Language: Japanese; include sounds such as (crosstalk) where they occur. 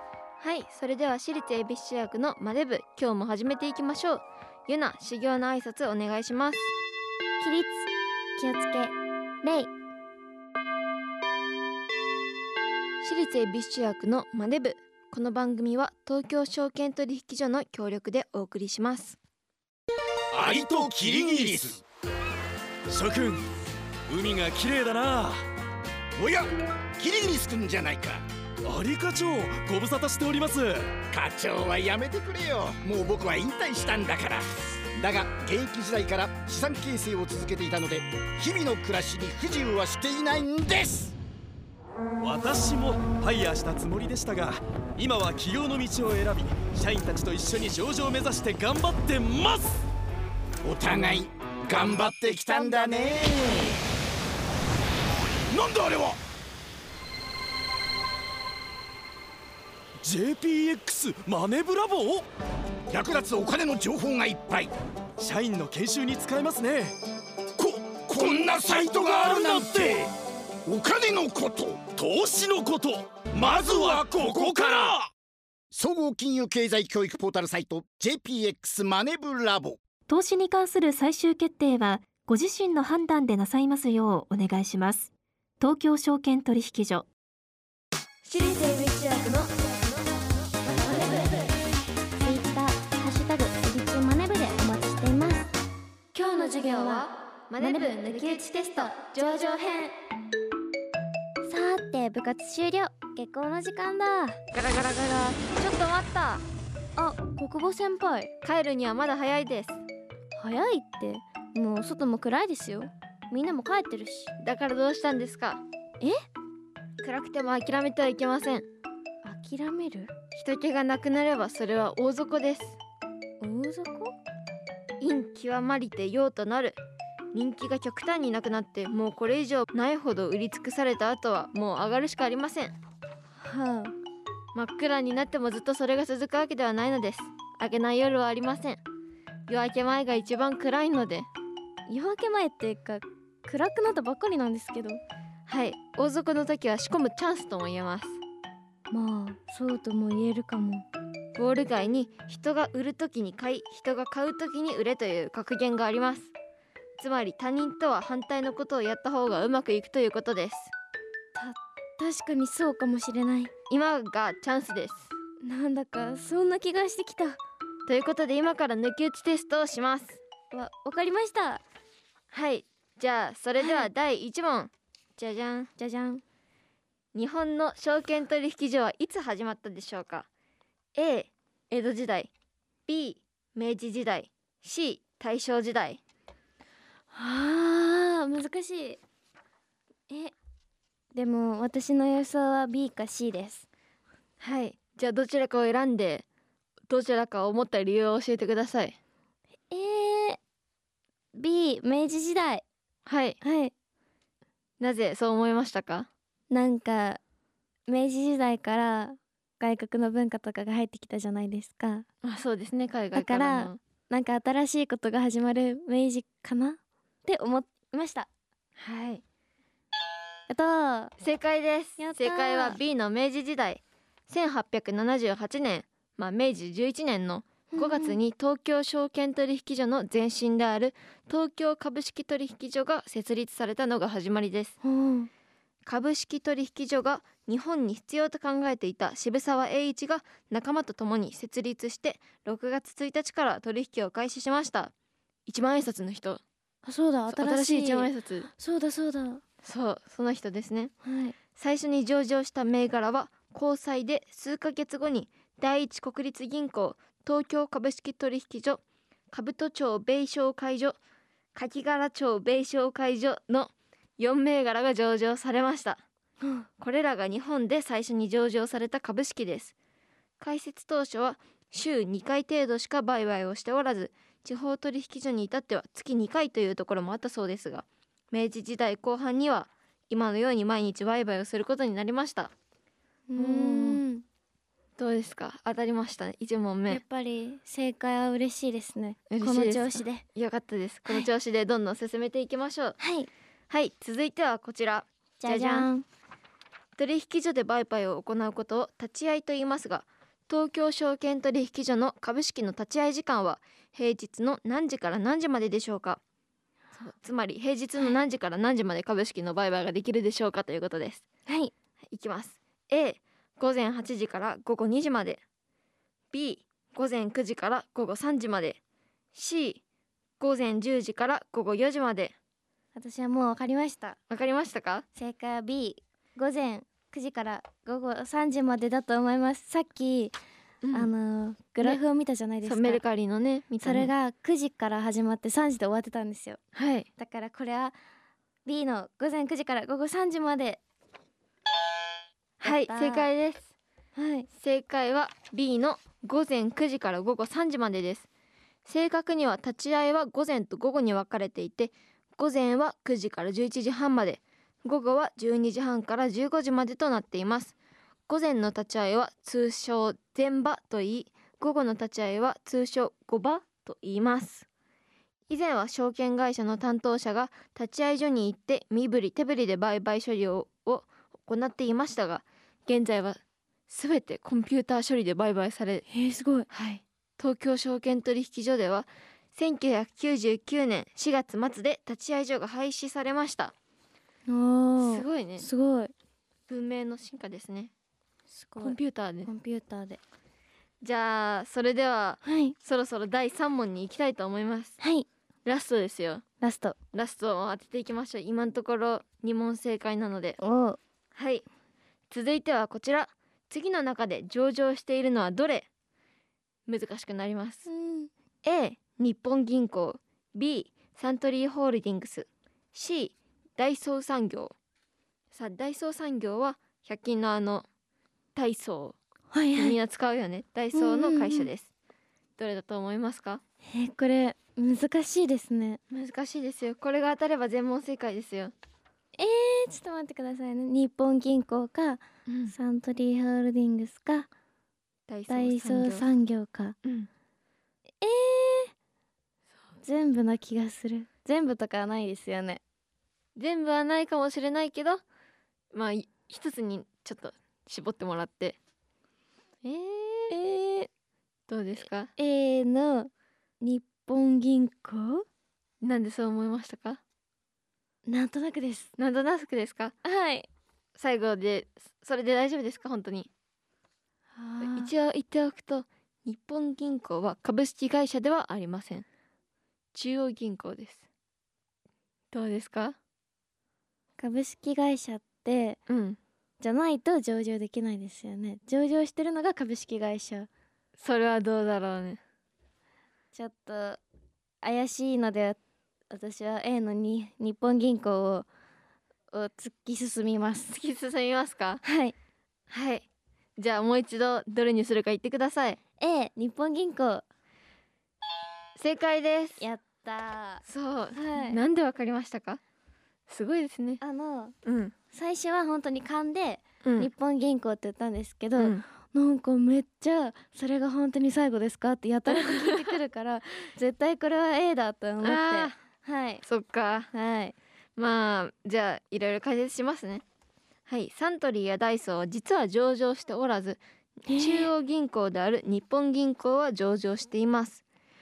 はいそれでは私立恵比寿中学のマネ部今日も始めていきましょうゆな修行の挨拶お願いします起立気をつけ礼私立恵比寿中学のマネ部この番組は東京証券取引所の協力でお送りしますアリとキリギリス諸君海が綺麗だなおやキリギリスくんじゃないかアリ課長ご無沙汰しております課長はやめてくれよもう僕は引退したんだからだが現役時代から資産形成を続けていたので日々の暮らしに不自由はしていないんです私もファイヤーしたつもりでしたが今は起業の道を選び社員たちと一緒に上場を目指して頑張ってますお互い頑張ってきたんだねなんだあれは JPX マネブラボ役立つお金の情報がいっぱい社員の研修に使えますねここんなサイトがあるなんてお金のこと投資のことまずはここから総合金融経済教育ポータルサイト JPX マネブラボ投資に関する最終決定はご自身の判断でなさいますようお願いします東京証券取引所私立恵比寿中学のマネ部間はマネ部抜き打ちテスト上場編さーて部活終了下校の時間だガラガラガラちょっと待ったあ国母先輩帰るにはまだ早いです早いってもう外も暗いですよみんなも帰ってるしだからどうしたんですか暗くても諦めてはいけません諦める人気がなくなればそれは大底です大底陰極まりて用となる人気が極端になくなってもうこれ以上ないほど売り尽くされた後はもう上がるしかありませんはあ真っ暗になってもずっとそれが続くわけではないのです明けない夜はありません夜明け前が一番暗いので夜明け前っていうか暗くなったばっかりなんですけどはい大底の時は仕込むチャンスとも言えますまあそうとも言えるかもボール街に人が売る時に買い人が買う時に売れという格言がありますつまり他人とは反対のことをやった方がうまくいくということです確かにそうかもしれない今がチャンスですなんだかそんな気がしてきたということで今から抜き打ちテストをしますわわかりましたはいじゃあそれでは第1問、じゃじゃんじゃじゃん日本の証券取引所はいつ始まったでしょうか A 江戸時代 B 明治時代 C 大正時代あー難しいえでも私の予想は B か C ですはいじゃあどちらかを選んでどちらかを思った理由を教えてくださいえー、B 明治時代はいはいなぜそう思いましたかなんか明治時代から外国の文化とかが入ってきたじゃないですかあそうですね海外外かかららののなんか新しいことが始まる明治かなって思いましたはいやったー正解ですやったー正解は B の明治時代1878年まあ明治11年の5月に東京証券取引所の前身である東京株式取引所が設立されたのが始まりですうん株式取引所が日本に必要と考えていた渋沢栄一が仲間と共に設立して6月1日から取引を開始しました一万円札の人あそうだ新新ししいい一万円札そうだそうだはそうその人ですねい最初に上場した銘柄は交際で数ヶ月後に第一国立銀行東京株式取引所兜町米商会所柿柄町米商会所の4銘柄が上場されましたうんこれらが日本で最初に上場された株式です開設当初は週2回程度しか売買をしておらず地方取引所に至っては月2回というところもあったそうですが明治時代後半には今のように毎日売買をすることになりましたうーんどうですか当たりましたね1問やっ目ぱり正解は嬉しいですね嬉こしいのです調子でよかったですこの調子でどんどん進めていきましょうはいはい続いてはこちらじゃじゃん取引所で売買を行うことを立ち会いと言いますが東京証券取引所の株式の立ち会い時間は平日の何時から何時まででしょうかそうつまり平日の何時から何時まで株式の売買ができるでしょうかということですはいいきます A 午前8時から午後2時まで B 午前9時から午後3時まで C 午前10時から午後4時まで私はもうわかりましたわかりましたか正解は B 午前9時から午後3時までだと思いますさっき、あのグラフを見たじゃないですそか、うメルカリのね見たそねれが9時から始まって3時で終わってたんですよはいだからこれは B の午前9時から午後3時まではいやったー正解ですはい正解は B の午前9時から午後3時までです正確には立ち会いは午前と午後に分かれていて午前は9時から11時半まで午後は12時半から15時までとなっています午前の立ち会いは通称前場と言い午後の立ち会いは通称後場と言います以前は証券会社の担当者が立ち会い所に行って身振り手振りで売買処理をを行っていましたが現在はすべてコンピューター処理で売買され、えー、すごいはい、東京証券取引所では1999年4月末で立ち会い所が廃止されましたおすごいねすごい文明の進化ですねすコンピューターでコンピューターでじゃあそれでははいそろそろ第3問に行きたいと思いますはいラストですよラストラストを当てていきましょう今のところ2問正解なのでおうはい続いてはこちら次の中で上場しているのはどれ難しくなります A 日本銀行 B サントリーホールディングス C ダイソー産業さあダイソー産業は100均のあのダイソはいーはみんいな使うよねダイソーの会社ですどれだと思いますかえーこれ難しいですね難しいですよこれが当たれば全問正解ですよ、えーちょっと待ってくださいね日本銀行かサントリーホールディングスかダイソダイー産ソ業ー産業かうん全部な気がする全部とかはないですよね全部はないかもしれないけどまあい一つにちょっと絞ってもらってえー、えー、どうですか A の日本銀行なんでそう思いましたかなんとなくですなんとなくですかはい最後でそれで大丈夫ですか本当に一応言っておくと日本銀行は株式会社ではありません中央銀行ですどうですか株式会社ってうんじゃないと上場できないですよね上場してるのが株式会社それはどうだろうねちょっと怪しいので私は A のに日本銀行をを突き進みます (laughs) 突き進みますかはいはいじゃあもう一度どれにするか言ってください A 日本銀行正解ですやったそう、ーはいなんでわかりましたかすごいですねあのうん最初は本当に勘でうん日本銀行って言ったんですけど、うんなんかめっちゃそれが本当に最後ですかってやたらと聞いてくるから (laughs) 絶対これは A だと思ってあはいーそっかはいまあじゃあいろいろ解説しますねはいサントリーやダイソーは実は上場しておらず中央銀行である日本銀行は上場しています